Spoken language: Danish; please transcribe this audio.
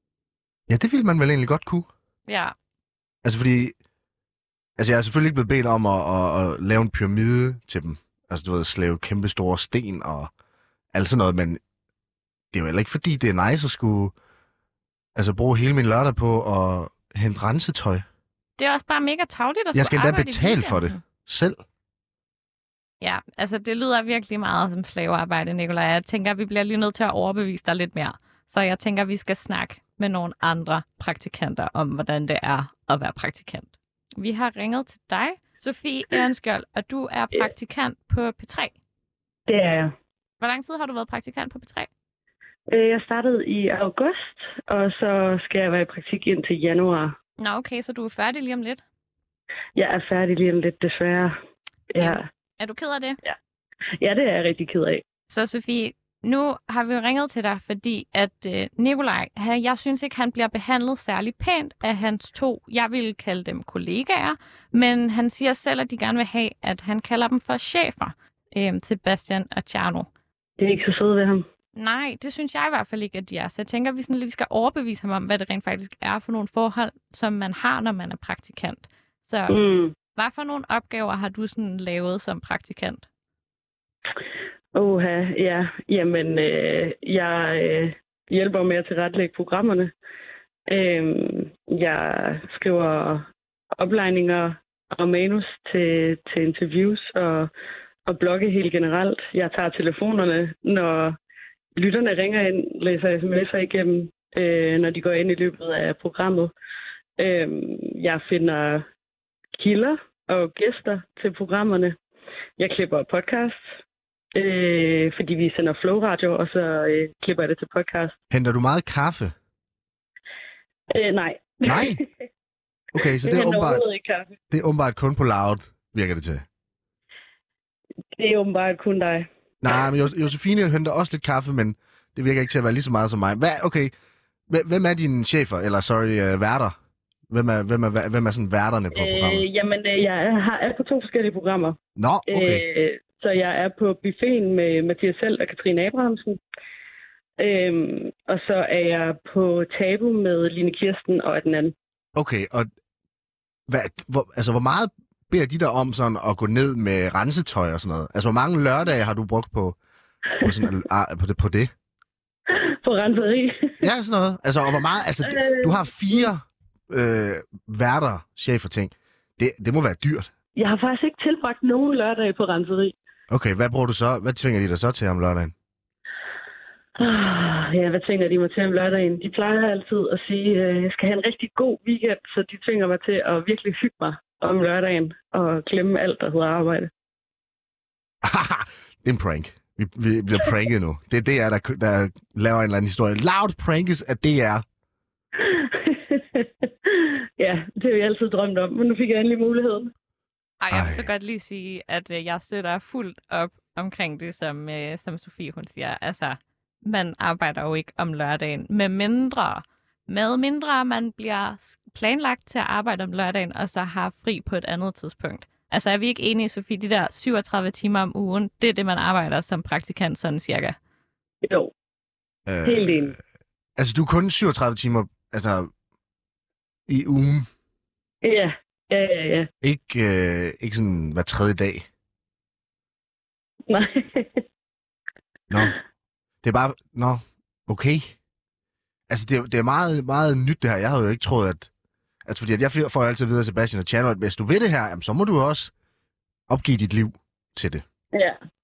Ja, det ville man vel egentlig godt kunne. Ja, Altså, fordi... Altså, jeg er selvfølgelig ikke blevet bedt om at, at, at lave en pyramide til dem. Altså, du ved, slave kæmpe store sten og alt sådan noget, men det er jo heller ikke, fordi det er nice at skulle altså, bruge hele min lørdag på at hente rensetøj det er også bare mega tavligt at Jeg skal skulle endda arbejde i betale for det. weekenden. selv. Ja, altså det lyder virkelig meget som slavearbejde, Nicolaj. Jeg tænker, vi bliver lige nødt til at overbevise dig lidt mere. Så jeg tænker, vi skal snakke med nogle andre praktikanter om, hvordan det er at være praktikant. Vi har ringet til dig, Sofie Ehrenskjold, og du er praktikant på P3. Det er jeg. Hvor lang tid har du været praktikant på P3? Øh, Jeg startede i august, og så skal jeg være i praktik indtil januar. Nå, okay, så du er færdig lige om lidt. Jeg er færdig lige om lidt, desværre. Ja, Er du ked af det? Ja. ja det er jeg rigtig ked af. Så Sofie, nu har vi jo ringet til dig, fordi at øh, Nikolaj, han, jeg synes ikke, han bliver behandlet særlig pænt af hans to, jeg ville kalde dem kollegaer, men han siger selv, at de gerne vil have, at han kalder dem for chefer, øh, Sebastian og Tjerno. Det er ikke så sødt ved ham. Nej, det synes jeg i hvert fald ikke, at de er. Så jeg tænker, at vi sådan lidt skal overbevise ham om, hvad det rent faktisk er for nogle forhold, som man har, når man er praktikant. Så Mm. hvad for nogle opgaver har du sådan lavet som praktikant? Oha, ja. Jamen, øh, jeg øh, hjælper med at tilrettelægge programmerne. Øh, jeg skriver oplejninger og manus til, til interviews og, og blogge helt generelt. Jeg tager telefonerne, når lytterne ringer ind, læser sms'er igennem, øh, når de går ind i løbet af programmet. Øh, jeg finder kilder og gæster til programmerne. Jeg klipper podcasts øh, fordi vi sender Flow Radio, og så øh, klipper jeg det til podcast. Henter du meget kaffe? Øh, nej. Nej? Okay, så det er henter åbenbart, overhovedet ikke kaffe. det er åbenbart kun på loud, virker det til. Det er åbenbart kun dig. Nej, men Jo- Josefine henter også lidt kaffe, men det virker ikke til at være lige så meget som mig. Hvad, okay, hv- hvem er dine chefer, eller sorry, uh, værter? Hvem er, hvem, er, hvem er sådan værterne på programmet? Øh, jamen, øh, jeg er, har- er på to forskellige programmer. Nå, okay. Øh, så jeg er på buffeten med Mathias Selv og Katrine Abrahamsen. Øhm, og så er jeg på tabu med Line Kirsten og den anden. Okay, og hvad, hvor, altså, hvor meget beder de dig om sådan at gå ned med rensetøj og sådan noget? Altså, hvor mange lørdage har du brugt på, på, sådan, ah, på, det, på det? På renseri. Ja, sådan noget. Altså, og hvor meget, altså, d- du har fire øh, værter, chefer, ting. Det, det må være dyrt. Jeg har faktisk ikke tilbragt nogen lørdag på renseri. Okay, hvad bruger du så? Hvad tvinger de dig så til om lørdagen? Ah, Ja, hvad tænker de mig til om lørdagen? De plejer altid at sige, at jeg skal have en rigtig god weekend, så de tvinger mig til at virkelig hygge mig om lørdagen og glemme alt, der hedder arbejde. Det er en prank. Vi, vi bliver pranket nu. Det er DR, der, k- der laver en eller anden historie. Loud prankes af DR. ja, det har jeg altid drømt om, men nu fik jeg endelig muligheden. Og jeg Ej. vil så godt lige sige, at øh, jeg støtter fuldt op omkring det, som, øh, som Sofie hun siger. Altså, man arbejder jo ikke om lørdagen, med mindre, med mindre man bliver s- planlagt til at arbejde om lørdagen, og så har fri på et andet tidspunkt. Altså, er vi ikke enige, Sofie, de der 37 timer om ugen, det er det, man arbejder som praktikant, sådan cirka? Jo, Øh, helt enig. Altså, du er kun 37 timer altså, i ugen. Ja, ja, ja, ja. Ikke, øh, ikke sådan hver tredje dag. Nej. Nå. Det er bare... Nå, okay. Altså, det er, det er meget, meget nyt det her. Jeg havde jo ikke troet, at... Altså, fordi at jeg får- får jo altid videre, Sebastian og Chano, at hvis du vil det her, jamen, så må du også opgive dit liv til det. Ja.